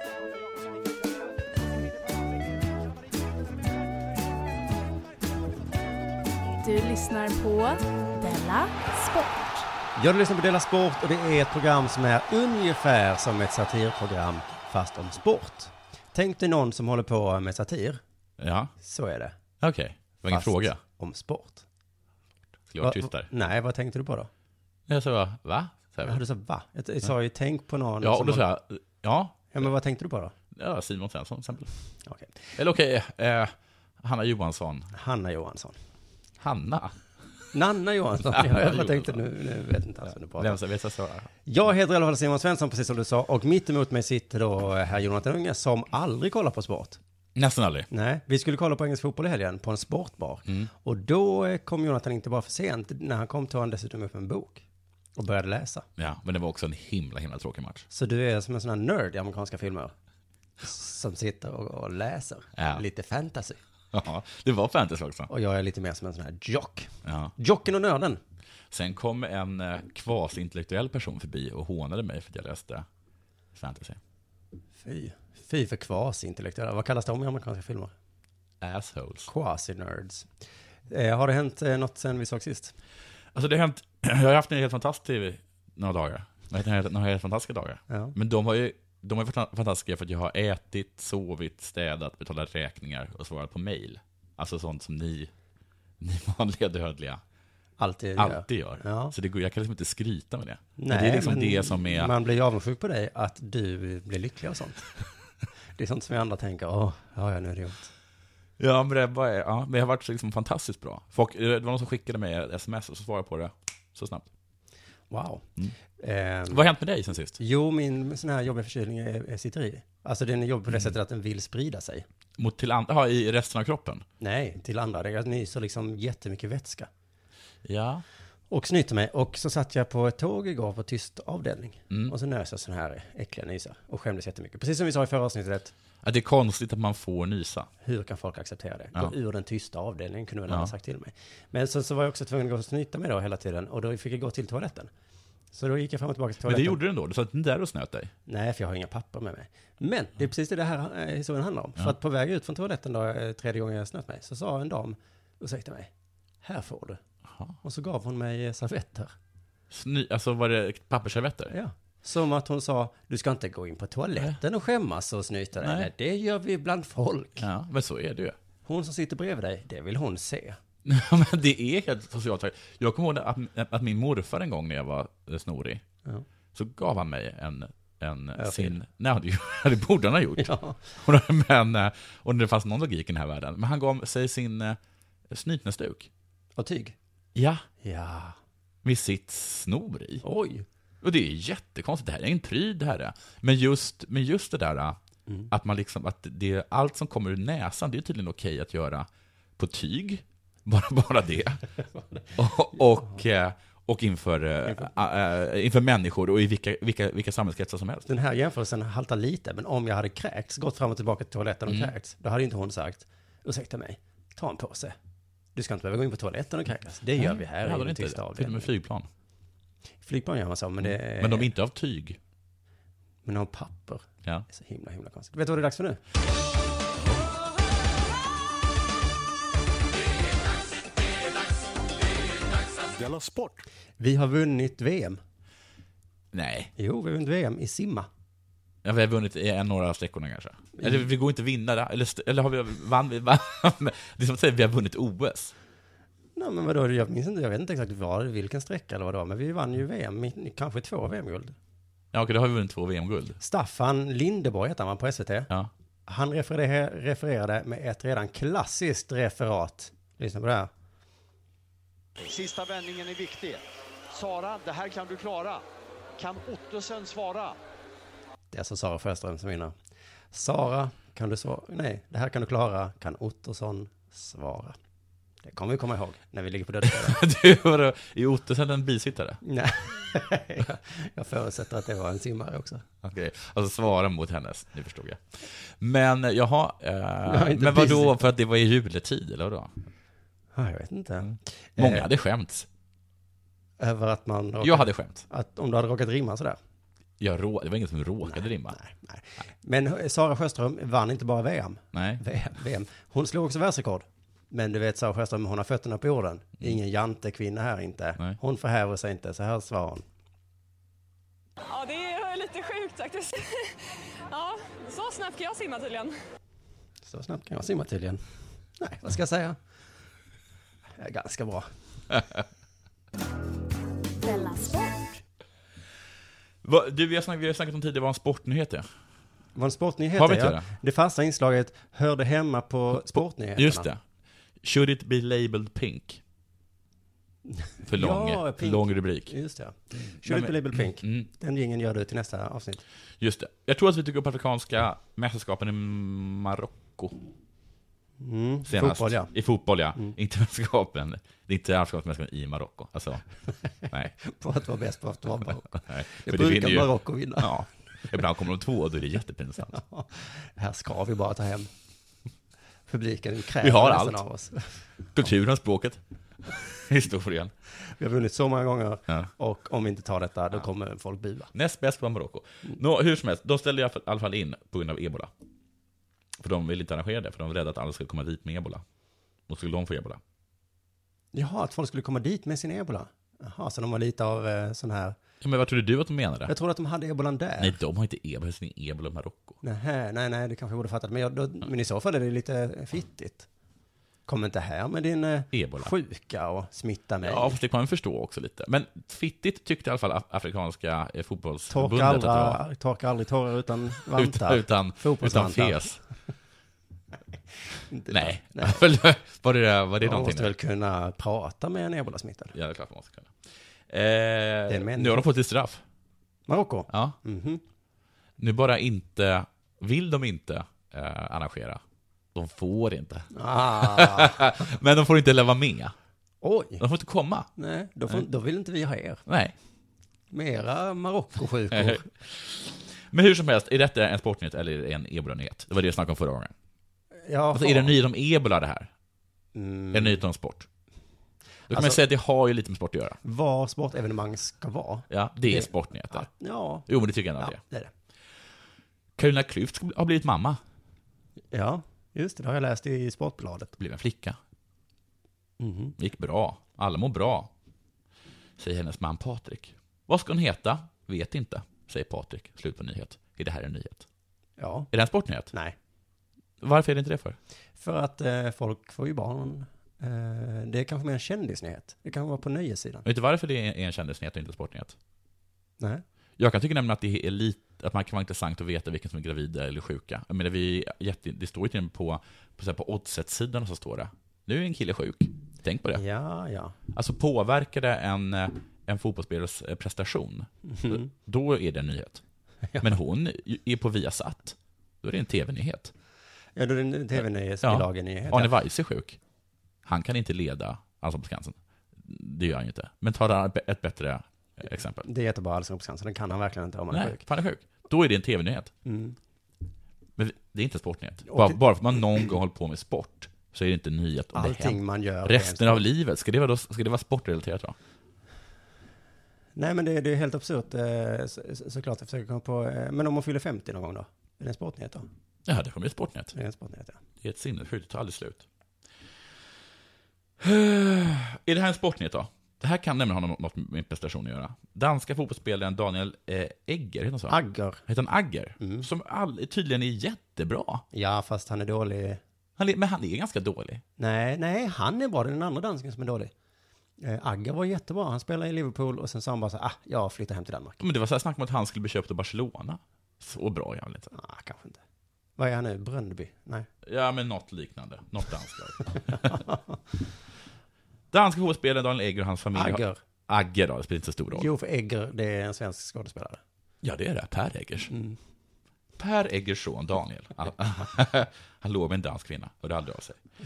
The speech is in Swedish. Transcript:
Du lyssnar på Della Sport. Ja, du lyssnar på Dela Sport och det är ett program som är ungefär som ett satirprogram fast om sport. Tänk dig någon som håller på med satir. Ja, Så är det. okej. Det var ingen Fast fråga. Om sport. Skulle jag varit Va- tyst där. Nej, vad tänkte du på då? Jag sa bara, va? Så här, Ja, du sa va? Jag, jag sa ju tänk på någon. ja, som och då håller- sa jag, ja, Ja, men vad tänkte du på då? ja Simon Svensson till exempel. Okej. Eller okej, eh, Hanna Johansson. Hanna Johansson. Hanna? Nanna Johansson. Nanna ja, jag tänkte nu, Johansson. nu vet inte alls vad du pratar om. Vem som vet jag svara? Jag heter i alla fall Simon Svensson, precis som du sa. Och mitt emot mig sitter då eh, herr Jonathan Unge som aldrig kollar på sport. Nästan aldrig. Nej, vi skulle kolla på engelsk fotboll i helgen på en sportbar. Och då eh, kom Jonathan inte bara för sent, när han kom tog han dessutom upp en bok och började läsa. Ja, men det var också en himla, himla tråkig match. Så du är som en sån här nörd i amerikanska filmer. Som sitter och, och läser Ja. lite fantasy. Ja, det var fantasy också. Och jag är lite mer som en sån här jock. Ja. Jocken och nörden. Sen kom en eh, kvasintellektuell person förbi och hånade mig för att jag läste fantasy. Fy. Fy för kvasintellektuella. Vad kallas de i amerikanska filmer? Assholes. Quasi-nerds. Eh, har det hänt eh, något sen vi såg sist? Alltså det har hänt, jag har haft en helt fantastisk några dagar. Jag har haft Några helt fantastiska dagar. Ja. Men de har ju de har varit fantastiska för att jag har ätit, sovit, städat, betalat räkningar och svarat på mejl. Alltså sånt som ni, ni vanliga dödliga Alltid. alltid gör. Ja. Så det, går- jag kan liksom inte skryta med det. Men Nej, det är liksom men det som är... Man blir ju avundsjuk på dig att du blir lycklig och sånt. Det är sånt som vi andra tänker, åh, ja, ja, nu är det gjort. Ja, men det, bara är, ja, men det har varit liksom fantastiskt bra. Folk, eh, det var någon som skickade mig ett sms och så svarade jag på det så snabbt. Wow. Mm. Ehm, Vad har hänt med dig sen sist? jo, min sån här jobbiga förkylning är, är sitter i. Alltså den är jobbig på det Mm. sättet att den vill sprida sig. Mot till andra, ja, i resten av kroppen? Nej, till andra. Jag nyser liksom jättemycket vätska. Ja. Och snyter mig. Och så satt jag på ett tåg igår på tyst avdelning. Mm. Och så nös jag sån här äckliga nysar. Och skämdes jättemycket. Precis som vi sa i förra avsnittet, Att det är konstigt att man får nysa. hur kan folk acceptera det? Ja. Gå ur den tysta avdelningen kunde väl Ja. någon ha sagt till mig. Men sen så var jag också tvungen att gå och snyta mig då hela tiden och då fick jag gå till toaletten. Så då gick jag fram och tillbaka till Men toaletten. det gjorde du ändå, du satt inte där och snöt dig. Nej, för jag har inga papper med mig. Men det är precis det det här eh, historien handlar om. För Ja. att på väg ut från toaletten då, eh, tredje gången jag snöt mig, så sa en dam, ursäkta mig, här får du. Jaha. Och så gav hon mig eh, servetter. Sny, alltså var det pappersservetter? Ja. Som att hon sa, du ska inte gå in på toaletten och skämmas och snyta dig. Nej. Nej, det gör vi bland folk. Ja, men så är det ju. Hon som sitter bredvid dig, det vill hon se. Ja, men det är helt socialt. Jag kommer ihåg att, att min morfar en gång när jag var eh, snorig, Ja. så gav han mig en, en Örfil. sin... Nej, det- det borde han ha gjort. Ja. Men, eh, och det fanns någon logik i den här världen. Men han gav sig sin eh, snytnäsduk. Och tyg. Ja. Ja. Med sitt snor i. Oj. Och det är jättekonstigt, det här är en pryd det här. är. Men just, men just det där eh, Mm. att man liksom, att det är allt som kommer ur näsan, det är tydligen okej att göra på tyg. Bara, bara det. Och, och, eh, och inför, eh, eh, inför människor och i vilka, vilka, vilka samhällskretsar som helst. Den här jämförelsen haltar lite, men om jag hade kräkts, gått fram och tillbaka till toaletten Mm. och kräkts, då hade inte hon sagt, ursäkta mig, ta en påse. Du ska inte behöva gå in på toaletten och kräkas. Det gör vi här Det i hade den de inte. tysta Till och avdelningen. med flygplan. Flygplan gör man så, men det är... Men de är inte av tyg. Men de har papper. Det Ja. är så himla, himla konstigt. Vet du vad det är dags för nu? Della Sport! Vi har vunnit VM. Nej. Jo, vi har vunnit VM i simma. Ja, vi har vunnit i en några av sträckorna kanske. Eller vi går inte att vinna där. Eller, st- eller har vi vann vi? Vann. Det är som att säga att vi har vunnit OS. Nej, men vadå, jag minns inte, jag vet inte exakt var, vilken sträcka eller vad det var, men vi vann ju VM, i- kanske två VM-guld. Ja, okej, då har vi vunnit två VM-guld. Staffan Lindeborg heter han på SVT. Ja. Han refererade, refererade med ett redan klassiskt referat. Lyssna på det här. Sista vändningen är viktig. Sara, det här kan du klara. Kan Ottesen svara? Det är alltså Sara Sjöström som vinner. Sara, kan du svara? Nej, det här kan du klara. Kan Ottosson svara? Det kommer vi komma ihåg när vi ligger på dödsbädden. Du, vadå? Är Ottesen en bisittare? Nej, jag, jag förutsätter att det var en simmare också. Okej, alltså svara mot hennes. Nu förstod jag. Men, jaha. Nej, Eh, inte men vadå, bisittare. för att det var i juletid, eller vadå? Ja, jag vet inte. Många Eh, hade skämts. över att man... Råkade, Jag hade skämt. att om du hade råkat rimma sådär. Jag rå, det var ingen som råkade rimma. Nej, nej. Men Sara Sjöström vann inte bara VM. Nej. VM. Hon slog också världsrekord. Men du vet Sara Sjöström, hon har fötterna på jorden. Ingen jantekvinna här inte. Mm. Nej. Hon förhäver sig inte. Så här svarar hon. Ja, det är lite sjukt faktiskt. Ja, så snabbt kan jag simma tydligen. Så snabbt kan jag simma tydligen. Nej, vad ska jag säga? Jag är ganska bra. Della Sport. Va, du, vi har, snackat, vi har snackat om tidigare vad en sportnyhet är. Vad en sportnyhet Har vi är, inte ja. det? Det fasta inslaget hörde hemma på sportnyheterna. Just det. Should it be labeled pink? För lång, Ja, för pink. lång rubrik. Just det. Should it be label pink. Mm, Den gingen gör du till nästa avsnitt. just det. Jag tror att vi tog upp Afrikanska mästerskapen i Marocko Mm, senast. Fotboll, ja. I fotboll, ja. Mm. Inte mästerskapen. Det är inte Afrikanska mästerskapen i Marocko. Alltså, nej. På att vara bäst på att vara bra. nej. Det För brukar vinner ju- Marocko vinna. Ja. Ibland kommer de två och då är det jättepinsamt. Ja, det här ska vi bara ta hem. Publiken kräver Vi har nästan allt. av oss. Kulturen, språket, historien. Vi har vunnit så många gånger Ja. och om vi inte tar detta då kommer folk bua. Näst bäst var Marocko. Nå, hur som helst, de ställde i alla fall- i alla fall in på grund av ebola. För de ville inte arrangera det, för de var rädda att alla skulle komma dit med ebola. Och skulle de få ebola. Jaha, att folk skulle komma dit med sin ebola. Jaha, så de var lite av eh, sån här. Ja, men vad trodde du att de menade? Jag trodde att de hade ebolan där. Nej, de har inte ebola, det är ebola i Marocko. Nähä, nej, nej, det kanske jag borde fattat. Men, jag, då, men i så fall är det lite fittigt. Kom inte här med din eh, Ebola. sjuka och smitta mig. Ja, fast det kan man förstå också lite. Men fittigt tyckte i alla fall Af- Afrikanska eh, fotbollsförbundet Torka, att det var. aldrig, torka aldrig tårar utan vantar. Utan, utan, utan Fotbollsvantar. fes. Inte Nej. Nej. var det, var det Man någonting? måste väl kunna prata med en ebolasmittad. Ja, det är klart man måste kunna. Eh, en människa. nu har de fått ett straff. Marocko? Ja. Mhm. Nu bara inte, vill de inte eh, arrangera. De får inte. Ah, Men de får inte leva med. oj. De får inte komma. Nej, då, får, då vill inte vi ha er. Nej. Mera Eh, Marocko-sjukor. Men hur som helst, är detta en sportnyhet eller är det en ebola-nyhet? Det var det jag snackade om förra gången. Jaha. Alltså, är det en nyhet om ebola det här? Är det en Mm, nyhet om sport? Då kan man Alltså- säga att det har ju lite med sport att göra. vad sportevenemang ska vara? Ja, det är Det- sportnyheter. Ja, Jo, men det tycker jag nog ja att det är. det är det. Carolina Klüft ska bli- har blivit mamma. Ja, just det. Det har jag läst i Sportbladet. Mm-hmm. Blev en flicka. Det gick bra. Alla mår bra. Säger hennes man Patrik. Vad ska hon heta? Vet inte. Säger Patrik. Slut på nyhet. Är det här en nyhet? Ja. Är det en sportnyhet? Nej. Varför är det inte det för? För att eh, folk får ju barn. Eh, det är kanske mer en kändisnyhet. Det kan vara på nöjessidan. Vet du varför det är en kändisnyhet och inte en sportnyhet? Nej. Jag kan tycka nämligen att det är lite, att man kan vara intressant att veta vilken som är gravida eller sjuka. Jag menar, vi är jätte, det står ju till och med på, på, så här, på oddset-sidan så står det. Nu är en kille sjuk. Tänk på det. Ja, ja. Alltså påverkar det en, eh, en fotbollsspelares eh, prestation, då är det en nyhet. Men hon är på Viasat, då är det en tv-nyhet. Ja, då är det en tv-nyhetsbilagenyhet. Arne Weise är sjuk. Han kan inte leda Allsång på Skansen. Det gör han ju inte. Men ta det här ett bättre eh, exempel. Det heter bara Allsång på Skansen. Den kan han verkligen inte om han är Nej, sjuk. fan är sjuk. Då är det en tv-nyhet. Mm. Men det är inte en sportnyhet. Och Bara, det- bara för att man någon gång håller på med sport, så är det inte en nyhet om det händer. Allting man gör. Resten av livet, ska det vara, då, ska det vara sportrelaterat då? Nej, men det, det är helt absurt. eh, så- så- Såklart, jag försöker komma på... eh, Men om hon fyller 50 någon gång då? Är det en sportnyhet då? Ja, det kommer bli en sportnyhet. Det är en sportnyhet, ja. Det är ett sinnessjukt, det tar aldrig slut. är det här en sportnyhet då? Det här kan nämligen ha nå- något med min prestation att göra. Danska fotbollsspelaren Daniel eh, Egger, heter han så? Agger. heter han Agger? Mm. Som all, tydligen är jättebra. Ja, fast han är dålig. Han är, men han är ganska dålig. Nej, nej, han är bra. Det är den andra dansken som är dålig. Eh, Agger var jättebra. Han spelade i Liverpool och sen sa han bara så här, ah, jag flyttar hem till Danmark. Men det var så här snack om att han skulle bli köpt av Barcelona. Så bra är han väl inte? Ah, kanske inte. Vad är han nu? Bröndby? Nej. Ja, men något liknande. Något danskt lag. Danska fotbollsspelaren Daniel Egger och hans familj. har- Agger. Agger då, det spelar inte så stor roll. Jo, för Egger, det är en svensk skådespelare. Ja, det är det. Per Eggers. Mm. Per Eggers son Daniel. Han låg med en dansk kvinna, och det hörde av sig.